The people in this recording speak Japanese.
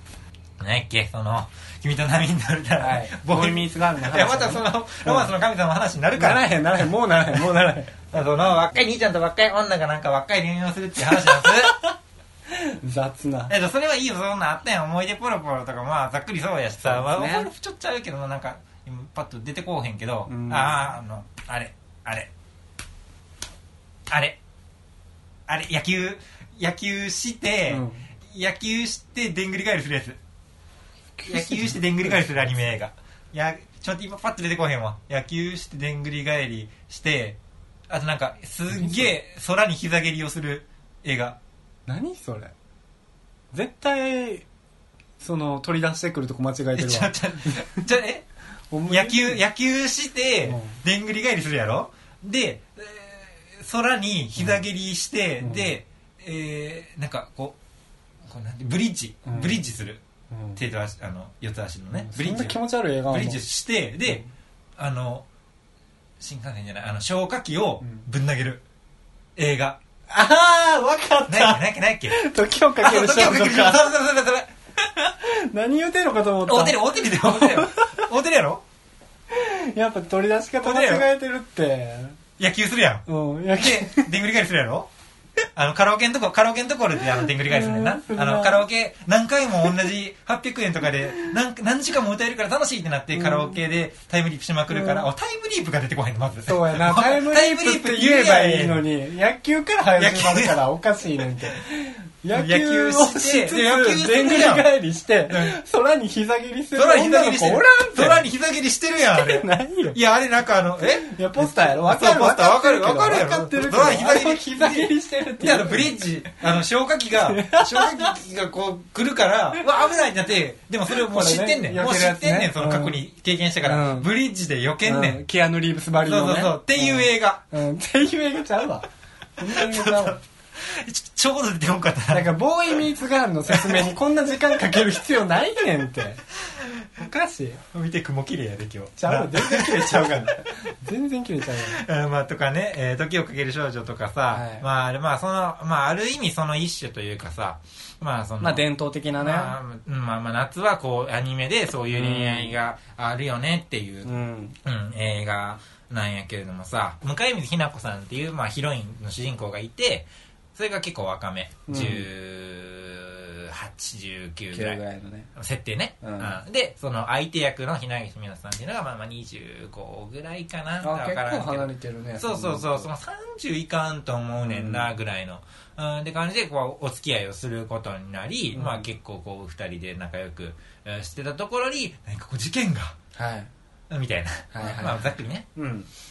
何やっけその君と波になるから、はいボーイミーツガールの話いやまたそのロマンスの神様の話になるかなら、らへんならへんもうならへんもうならへんその若い兄ちゃんと若い女がなんか若い恋愛をするっていう話なんです雑なえっとそれはいいよそんなんあったやん思い出ポロポロとかまあざっくりそうやしさ、まあそうですね思い出ちょっとちゃうけどなんか今パッと出てこうへんけどうんあああのあれあれあれあれ野球野球して、うん野球してでんぐり返りするやつ野球してでんぐり返りするアニメ映画いやちょっと今パッと出てこへんわ野球してでんぐり返りしてあとなんかすっげえ空に膝蹴りをする映画何それ絶対その取り出してくるとこ間違ええてるちょわちょちょえほんまに野球野球して、うんでんぐり返りするやろで、えー空に膝蹴りして、うんで、えーなんかこうこうなんてブリッジ、うんブリッジするうん手と足あの四つ足のね、ブそリんッジなを気持ち悪い映画ブリッジしてで、あの新幹線じゃないあの消火器をぶん投げる、映画ああわかっ何やっけた何やっけ何やっけ時をかあけそうる時少をかけ女るそれかそれそれ何言うてんのかと思った大手る大手る大手る大手るやろ やっぱ取り出し方間違えてるって。野球するやんうん、野球。で、でんぐり返りするやろあの、カラオケのとこ、カラオケのところであの、でんぐり返りするねんな。うんあの、カラオケ何回も同じ800円とかで、何、何時間も歌えるから楽しいってなって、カラオケでタイムリープしまくるから、うんあタイムリープが出てこへんの、まず。そうやな、タイムリープって言えばいいの。に、野球から始まるからおかしいねんて。野球をしつつ、野球してでんぐり返りしてうん、空に膝蹴りする空に膝蹴女のりし子てるおら空んに膝蹴りしてるやん、あて。れ。ないよい。や、あれなんかあの、えいや、ポスターやろわかそうるポわスターわかかるるわかるやわろかってるけど。空に膝蹴りあの膝蹴りしてるって。で、あの、ブリッ。ジ、あの、消火器 が、消火器がこう、来るから、うわ、危ないってなって、でもそれをもう知ってんねん。これねもう知ってんねん、避けるやつねその過去に経験したから。うんブリッジで避けんねん。うんキアヌ・リーブスバリそのうね。そうそう。っていう映画。画。うん、っていう映画ちゃうわ。そんな映画ちゃうわ。ちちょうど出てこんかったなんな。かボーイミーツガールの説明にこんな時間かける必要ないねんって。おかしい。見て、雲綺麗やで、今日。ちゃうわな全然切れちゃうから。 全然切れちゃうかえーまあ、とかね、えー時をかける少女とかさ、はいまあ、あれまあ、その、まあ、ある意味その一種というかさ、まあ、その、ら。まあ伝統的なね。まあ、うんまあ、まあ、夏はこう、アニメでそういう恋愛があるよねっていううん。うん、映画なんやけれどもさ向水ひな子さんっていう、まあ、ヒロインの主人公がいてそれが結構若め、うん1819ぐらいぐらいのね。設定ね、ううんんでその相手役のひなぎみなさんっていうのが、まあ、まあ25ぐらいかなわあ、か結らんけ構ど離れてるね。そうそうそう、その30いかんと思うねんな、ぐらいの。うん、って感じで、こう、お付き合いをすることになり、うんまあ結構こう、二人で仲良くえーしてたところに、何かこう、事件が、はい。みたいな。はいはいまあ、ざっくりね。うん。